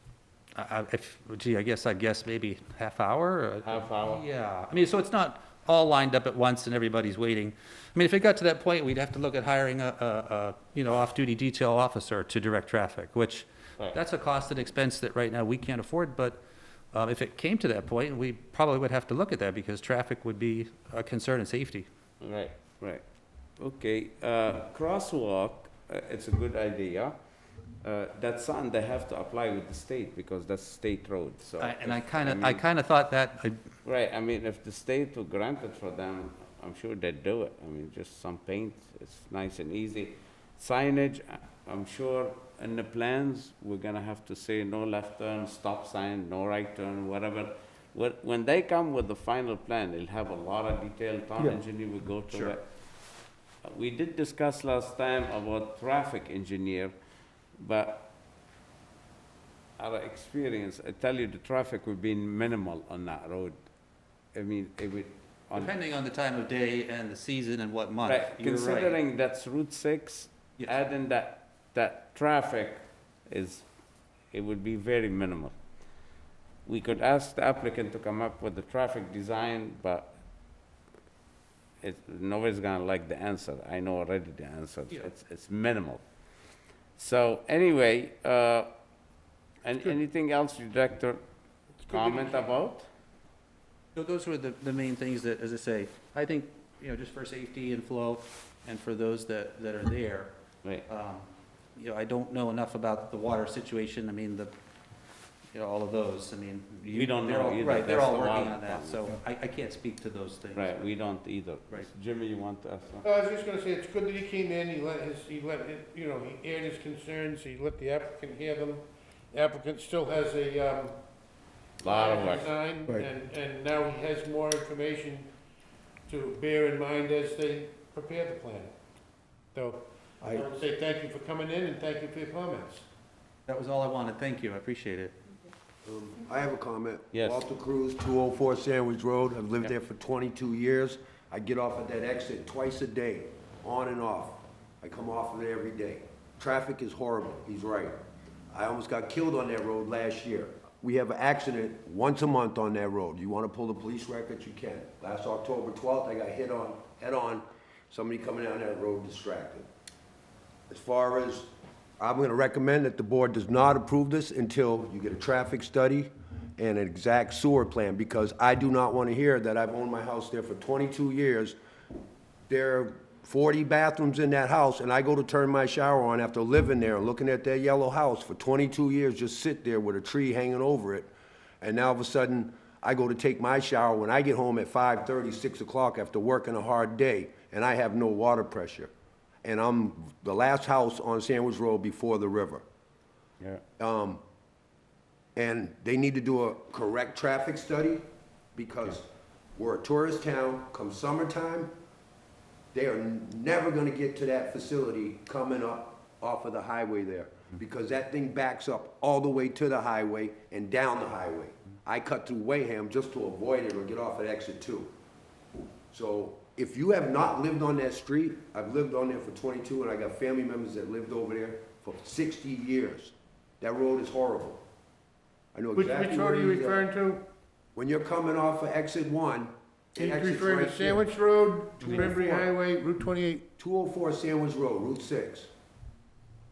I, I, if, gee, I guess, I guess maybe half hour or? half hour? Yeah, I mean, so it's not all lined up at once and everybody's waiting. I mean, if it got to that point, we'd have to look at hiring a, a, a, you know, off-duty detail officer to direct traffic, which, Right. that's a cost and expense that right now we can't afford, but, um, if it came to that point, we probably would have to look at that because traffic would be a concern and safety. Right, right. Okay, uh, crosswalk, uh, it's a good idea. Uh, That's something they have to apply with the state because that's state road, so. I- And I if- kinda, I mean- kinda thought that, I, Right, I mean, if the state will grant it for them, I'm sure they'd do it. I mean, just some paint, it's nice and easy. Signage, I- I'm sure in the plans, we're gonna have to say no left turn, stop sign, no right turn, whatever. When, when they come with the final plan, they'll have a lot of detail, town Yeah. engineer will go through Sure. it. Uh, We did discuss last time about traffic engineer, but our experience, I tell you, the traffic would be minimal on that road. I mean, it would, on, depending on the time of day and the season and what month, right, you're right. considering that's Route six, Yes. adding that, that traffic is, it would be very minimal. We could ask the applicant to come up with the traffic design, but it, nobody's gonna like the answer, I know already the answer, Yeah. it's, it's minimal. So, anyway, uh, and anything else you'd like to comment about? So Those were the, the main things that, as I say, I think, you know, just for safety and flow, and for those that, that are there, Right, um, you know, I don't know enough about the water situation, I mean, the, you know, all of those, I mean. you- We don't they're know all- either. Right, they're That's all the working wild on that, part. so I, I can't speak to those things. right, we don't either. Right. Jimmy, you want to ask something? No, Oh, I was just gonna say, it's good that he came in, he let his, he let, it- you know, he aired his concerns, he let the applicant hear them. The Applicant still has a, um. Lot of work. Design, Right. and, and now he has more information to bear in mind as they prepare the plan. So, I I, would say thank you for coming in and thank you for your comments. That was all I wanted, thank you, I appreciate it. um, I have a comment. Yes. Walter Cruz, 204 Sandwich Road. I've lived there for 22 years. I get off at that exit twice a day, on and off. I come off of it every day. Traffic is horrible. He's right. I almost got killed on that road last year. We have an accident once a month on that road. You want to pull the police records, you can. Last October 12th, I got hit on, head-on, somebody coming down that road distracted. As far as, I'm gonna recommend that the board does not approve this until you get a traffic study and an exact sewer plan, because I do not wanna hear that I've owned my house there for twenty-two years. There are forty bathrooms in that house, and I go to turn my shower on after living there and looking at that yellow house for twenty-two years, just sit there with a tree hanging over it. And now all of a sudden, I go to take my shower when I get home at 5:30, 6 o'clock after working a hard day, and I have no water pressure. And I'm the last house on Sandwich Road before the river. Yeah. And they need to do a correct traffic study because we're a tourist town. Come summertime, they are never gonna get to that facility coming up off of the highway there. Because that thing backs up all the way to the highway and down the highway. I cut through Wayham just to avoid it or get off at exit two. So if you have not lived on that street, I've lived on there for twenty-two and I got family members that lived over there for sixty years. That road is horrible. I know Which, exactly. uh, which road are you where at. referring to? When you're coming off of exit one. Are it you exits referring right to there. Sandwich Road, mean the Cranberry four? Highway, Route twenty-eight? 204 Sandwich Road, Route 6.